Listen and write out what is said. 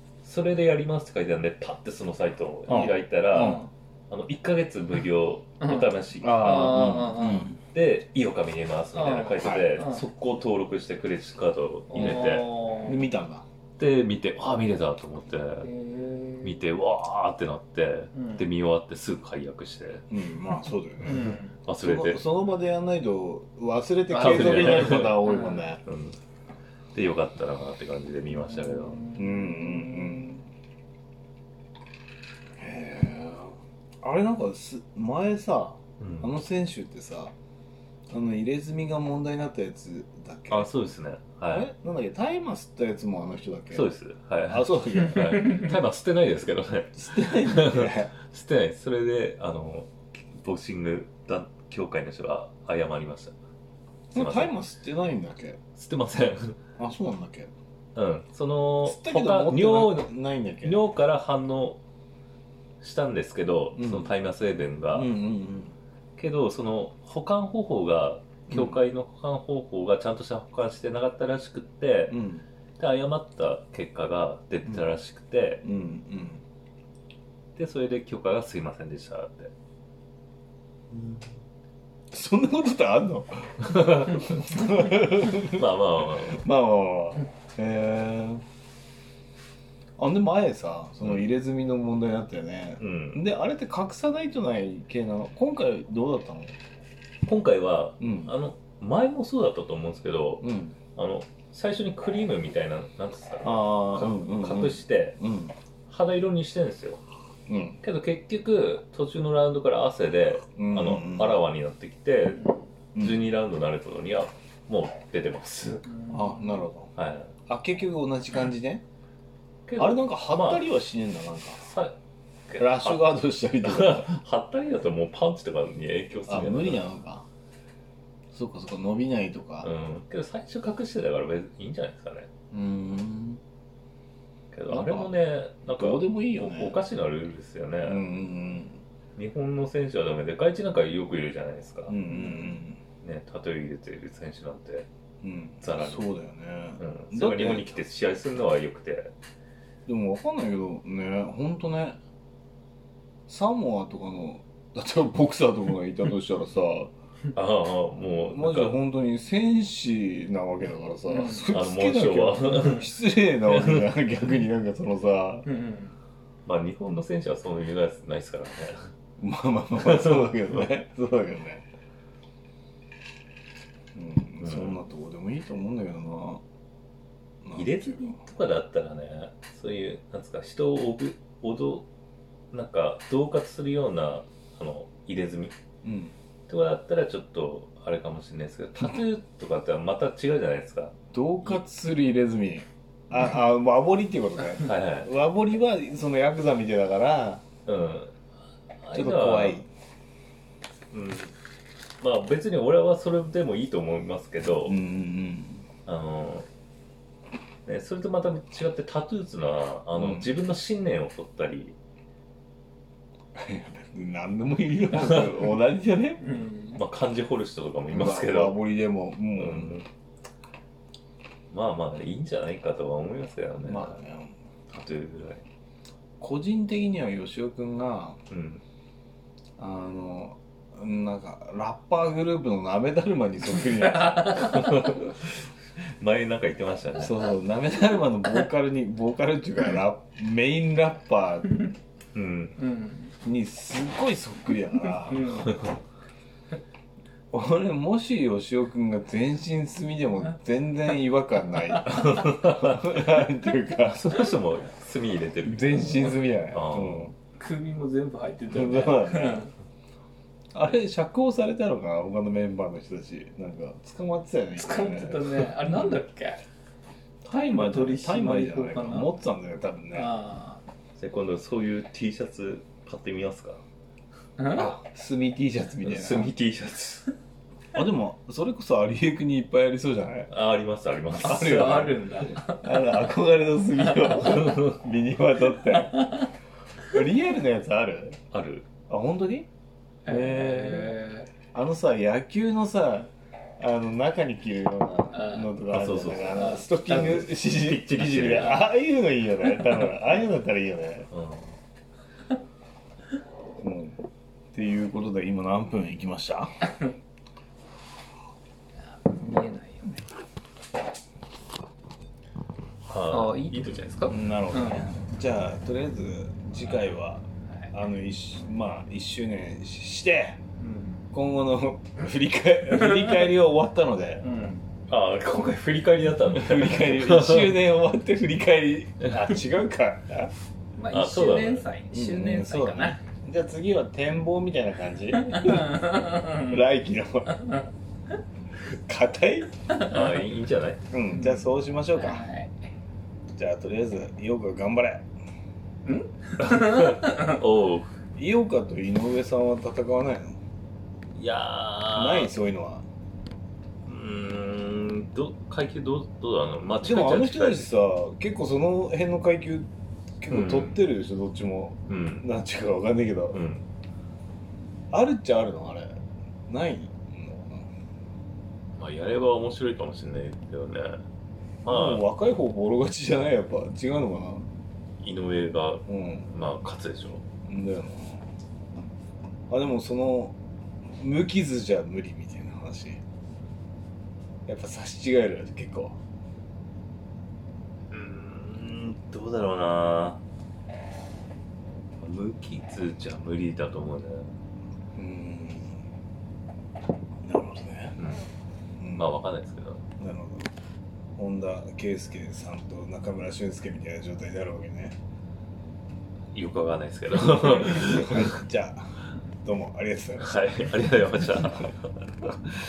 それでやりますって書いてあるんでパッてそのサイトを開いたら、あの1ヶ月無料お試し、ああでいいおか見れますみたいな書いてて、うん速攻登録してクレジットカードを入れておで見たんだで見てああ見れたと思ってー見てわーってなってうんで見終わってすぐ解約してうんまあそうだようねんそ忘れのて、その場でやんないと忘れて継続になることが多いもんねうん、でよかったなって感じで見ましたけうど、んうんうんへえあれなんかす前さうんあの選手ってさあの入れ墨が問題になったやつだっけあそうですねはあいれなんだっけ大麻吸ったやつもあの人だっけそうですはいあそうだっけはい、タイマー捨てないですけどね吸ってないんだっけ捨てないですそれであのボクシング団協会の人が謝りましたすいませ大麻ん吸ってないんだっけ捨てませんあそうなんだっけ うんその吸ったけ他ど持っ尿てなないんだっけ尿から反応したんですけど、うんそのタイマー成分が、うんうんうんけどその保管方法が協会の保管方法がちゃんとした保管してなかったらしくって、うんで誤った結果が出てたらしくて、うんうんでそれで許可がすいませんでしたってそんなことってあんのままああまあまあ、まあまあまあへえあで前さその入れ墨の問題になったよねう、ん、であれって隠さないとない系なの今回どうだったの今回はうんあの前もそうだったと思うんですけどうんあの最初にクリームみたいななんつったああうんうんうん隠してうん肌色にしてるんですようんけど結局途中のラウンドから汗で、うんあのあらわになってきて、12ラウンドになる頃にはもう出てます、あなるほはいどあ結局同じ感じねけどあれなんか張ったりはしねえんだなんかさラッシュガードしたりとか は張ったりだともうパンチとかに影響するあんじゃい無理なのかそっかそっか伸びないとかうんけど最初隠してたから別にいいんじゃないですかねうーんけなんどかあれもねなんかどうでもいいよねおおかしなルールですよね、うんうん日本の選手はダメで外地なんかよくいるじゃないですか、うんうんうんねタトゥー入れている選手なんて、うんザラにそうだよね、うん、それが日本に来て試合するのはよくてでもわかんないけどねほんとねサモアとかの例えばボクサーとかがいたとしたら さああもうなマんジでか本当に戦士なわけだからさ、うんそれあのつけなきゃ紋章は 失礼なわけだ逆になんかそのさうんうんまあ日本の選手はそういうのはないですからね まあまあまあ そうだけどねそうだけどねうん、うんそんなとこでもいいと思うんだけどな入れ墨とかだったらねそういうなんですか人をおぶおどなんか恫喝するようなあの入れ墨うんとかだったらちょっとあれかもしれないですけどタトゥーとかってまた違うじゃないですか恫喝する入れ墨ああ和彫りっていうこと ねはいはい和彫りはそのヤクザみたいだからうんちょっと怖いうんまあ別に俺はそれでもいいと思いますけど、うんうんあの、ね、それとまた違ってタトゥーっていうのはあの、うん自分の信念を取ったり、うん何でもいい よ同じじゃねうんまあ、漢字彫る人とかもいますけど、和彫りでもう、うんん、まあまあいいんじゃないかとは思いますけどね、まあねタトゥーぐらい、個人的には吉尾君がうん、あのなんかラッパーグループのなめだるまにそっ くりな前なんか言ってましたねそうそうなめだるまのボーカルにボーカルっていうかラッメインラッパーうんうんにすっごいそっくりだからうん俺もし吉尾君が全身墨でも全然違和感ない なんていうかその人も墨入れてる全身墨じゃないあーうん首も全部入ってたよねそうだあれ釈放されたのかな他のメンバーの人たちなんか捕まってたよね使ってたねあれなんだっけタイマー取りタイ締マまーりじゃ法かなないか持ってたんだよね多分ねあで今度そういう T シャツ買ってみますかああ墨 T シャツみたいな墨 T シャツあでもそれこそアリエクにいっぱいありそうじゃないあありますありますあるよねあるんだあの憧れの墨を身にまとってリアルなやつあるあるあ本当にへあのさ野球のさあの中に着るようなあのとかあるじゃんあそうそうそうあのストッキングしじピッチリしてるでああいうのいいよね多分ああいうのだったらいいよねううんっていうことで今何分いきました見えないよねんあいいとこじゃないですかうんなるほどねじゃあとりあえず次回はあの一まあ1周年しして今後の 振り返振り返りは終わったのでうんあ今回振り返りだったの振り返り1周年終わって振り返りあ違うかまああ一そう周だね年祭一周年祭かなうんそうだねじゃあ次は展望みたいな感じうん来期の硬いあいいんじゃないうんじゃあそうしましょうか、はいじゃあとりあえず井岡頑張れおう井岡と井上さんは戦わないのいやーないそういうのはうーんど階級どうどうだろうまあで近いっもちあゃの近人いたちさ結構その辺の階級結構取ってるでしょ、どっちもうんなんちゅうかわかんないけど、うんあるっちゃあるのあれないのまあやれば面白いかもしれないけどねままあ、あ若い方ボロ勝ちじゃないやっぱ違うの井上かがなうんまあ勝つでしょだよなあでもその無傷じゃ無理みたいな話やっぱ差し違える結構うーんどうだろうな無傷じゃ無理だと思うね、うんなるほどね、ううんん、まあわかんないですけどなるほど本田圭佑さんと中村俊輔みたいな状態であるわけねよくわかんないです けど。はい。はい、じゃあ、どうもありがとうございました。ありがとうございまし